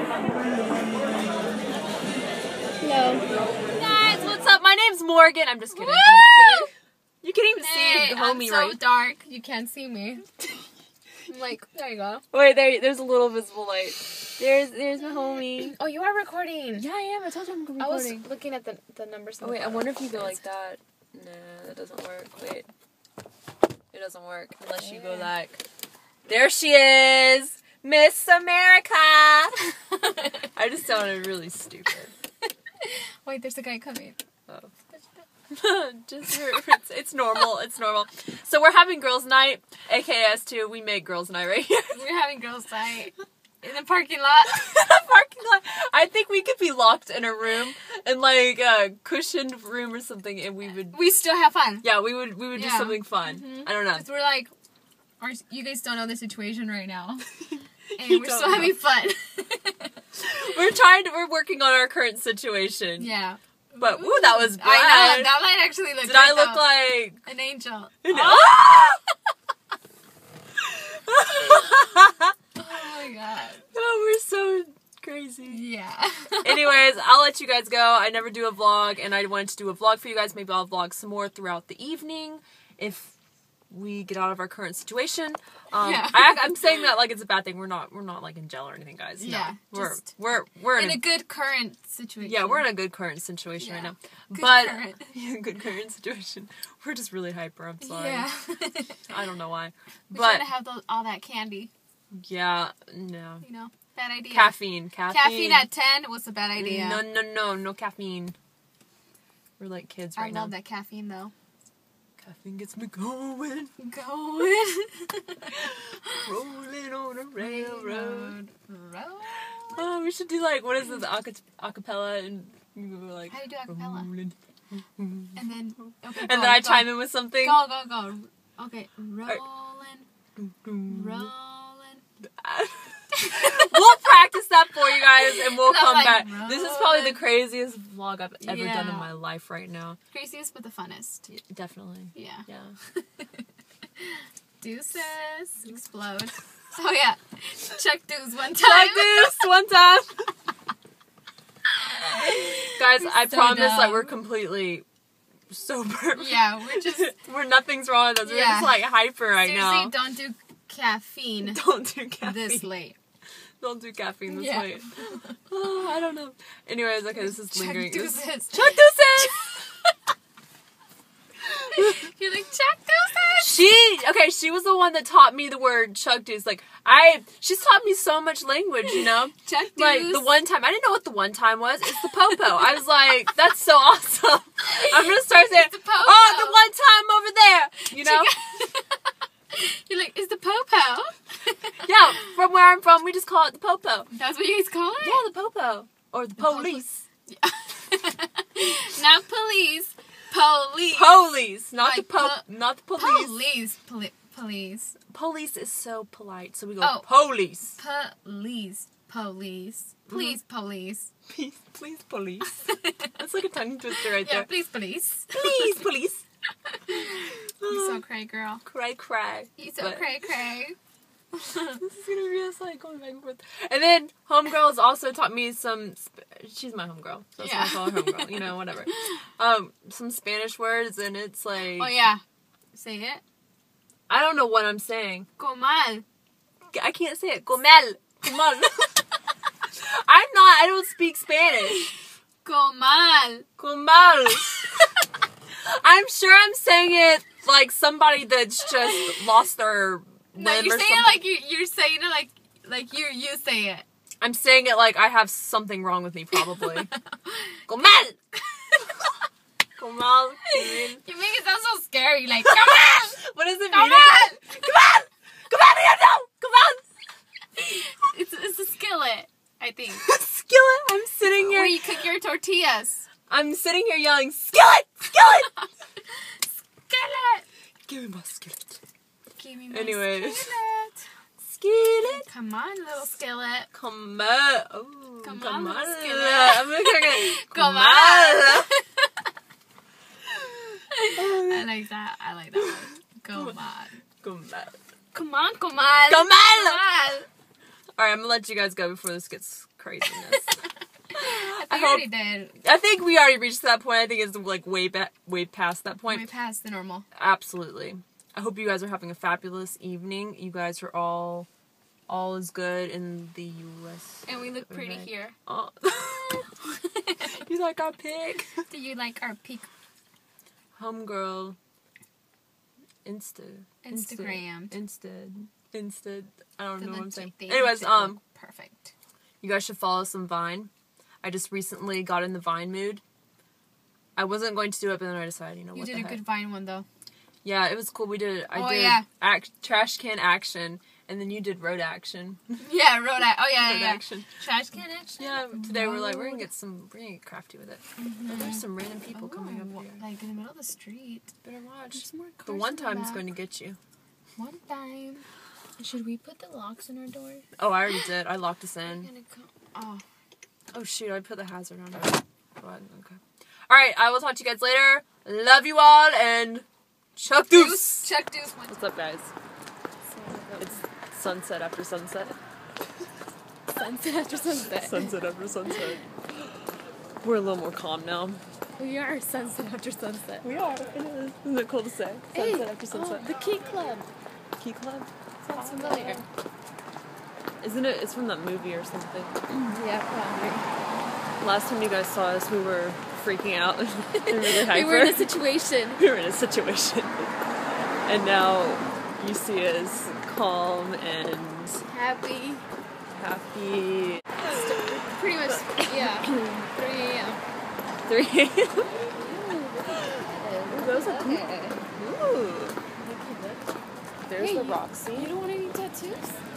Hello. Guys, what's up? My name's Morgan. I'm just kidding. Woo! I'm just kidding. You can even Hey, see the I'm so right. dark. You can't see me. I'm like, there you go. Wait, there. There's a little visible light. There's there's my homie. Oh, you are recording. Yeah, I am. I told you I'm recording. I was looking at the the numbers. Oh wait, I wonder if you go like that. Nah, that doesn't work. Wait. It doesn't work unless you go like. There she is, Miss America. I just sounded really stupid. Wait, there's a guy coming. Oh. just it's, it's normal. It's normal. So we're having girls' night, AKS too. We make girls' night right here. We're having girls' night in the parking lot. parking lot. I think we could be locked in a room, in like a cushioned room or something, and we would. We still have fun. Yeah, we would. We would do something fun. Mhm. I don't know. Because we're like, you guys don't know the situation right now, and we're still know. having fun. We're trying to. We're working on our current situation. yeah. But ooh, that was bad. I know that might actually look. Did I look like? an angel? Ah! Oh my god. oh, we're so crazy. Yeah. Anyways, I'll let you guys go. I never do a vlog, and I wanted to do a vlog for you guys. Maybe I'll vlog some more throughout the evening if we get out of our current situation. Um, Yeah. I, I'm saying that like it's a bad thing. We're not. We're not like in jail or anything, guys. No. Yeah, we're we're we're in, in a, a good current situation. yeah we're in a good current situation right now. Good but current. yeah, good current situation. We're just really hyper. I'm sorry. Yeah. I don't know why, We're but trying to have those, all that candy. Yeah, no You know, bad idea. caffeine. Caffeine. Caffeine at ten was a bad idea. No, no, no, no caffeine. We're like kids I right now. love that caffeine though. Caffeine gets me going, Going. rolling on a railroad. Road. Oh, we should do like what is it, the aca- acapella and we go like. How do you do acapella? rolling. And then okay. And then I chime in with something. Go go go. Okay, rolling, rolling. we'll practice that for you guys, and we'll come like back. This is probably the craziest vlog I've ever done in my life right now. Craziest but the funnest. Yeah, definitely. Yeah. Yeah. Deuces explode. Oh yeah, Chuck Deuce one time. Like this one time. Guys, I So promise that dumb. we're completely sober. Yeah, we're just we're nothing's wrong with us. We're just like hyper right seriously now. don't do caffeine Don't do caffeine. this late. Don't do caffeine this Yeah. late. Oh, I don't know. Anyways, okay, this is Chuck lingering. This- Deuces. Chuck Deuces! You're like Chuck Deuces. She okay. She was the one that taught me the word Chuck Deuce. Like I, she's taught me so much language. You know, Chuck Deuce. like the one time I didn't know what the one time was. It's the popo. I was like, that's so awesome. I'm gonna start saying, It's the popo. oh, the one time over there. You know, You're like, is the popo? yeah. From where I'm from, we just call it the popo. That's what you guys call it? Yeah, the popo or the popo. police. Not police. Police. Police, not the Like po, po- not the police. Police. Poli- police. Police is so polite, so we go Oh. police. Police. Police. Mm-hmm. Please, police. Please, please, police. That's like a tongue twister right Yeah, there. please, police. Please, police. You so cray, girl. cry, cry. You so But- cray, cray. this is gonna be us like going back and forth. And then homegirls also taught me some. Sp- she's my homegirl, so that's Yeah. what I call her homegirl. You know, whatever. Um, some Spanish words, and it's like Oh yeah. Say it. I don't know what I'm saying. Comal. I can't say it. Comal, comal. I'm not. I don't speak Spanish. Comal. Comal. I'm sure I'm saying it like somebody that's just lost their No, you're saying it like you, you're saying it like like you you say it. I'm saying it like I have something wrong with me, probably. Comal. Comal. Kevin. You make it sound so scary. Like come on, What does it mean? come again? on. Come on! Come on, here! Come on! It's it's a skillet. I think. Skillet! I'm sitting here. Where here. you cook your tortillas. I'm sitting here yelling, Skillet! Skillet! Skillet. Give me my skillet. Give me my Anyways. skillet. Skillet! Come on, little skillet. Come on. Oh, Come come on, on. little skillet. I'm gonna Come on. I like that. I like that one. Come on. Come on. Come on, come on. Come on. Alright, I'm gonna let you guys go before this gets craziness. I, I think I hope- already did. I think we already reached that point. I think it's like way back, way past that point. Way past the normal. Absolutely. I hope you guys are having a fabulous evening. You guys are all, all is good in the U.S. And we look pretty Okay. here. Oh. you like our pig? Do you like our peak Homegirl. Insta. Instagram? Insta. Insta. I don't know what I'm saying. Anyways, um, perfect. you guys should follow some Vine. I just recently got in the Vine mood. I wasn't going to do it, but then I decided, you know You did a heck. good Vine one though. Yeah, it was cool. We did. I Oh, did yeah. act, trash can action, and then you did road action. Yeah, road act. Oh yeah, road yeah, action. Trash can action. Yeah. Today we're like we're gonna get some. We're gonna get crafty with it. But there's some random people oh, coming Oh, up here. Like in the middle of the street. Better watch. More The one time is going to get you. One time. Should we put the locks in our door? Oh, I already did. I locked us in. Oh. Oh shoot! I put the hazard on. What? Okay. All right. I will talk to you guys later. Love you all and chuck deuce. Chuck deuce. One. What's up, guys? It's sunset after sunset. sunset after sunset. Sunset after sunset. We're a little more calm now. We are sunset after sunset. We are. It is. Isn't it cool to say? Sunset after sunset. Oh, the Key Club. Key Club. Sounds familiar. Isn't it? It's from that movie or something. Yeah, probably. Last time you guys saw us, we were freaking out and really. We were in a situation. we were in a situation. And now you see us calm and Happy. happy. Pretty much. Yeah. 3 a.m. Three. Ooh, those are cool. Ooh. There's Hey, the you- Roxy. You don't want any tattoos?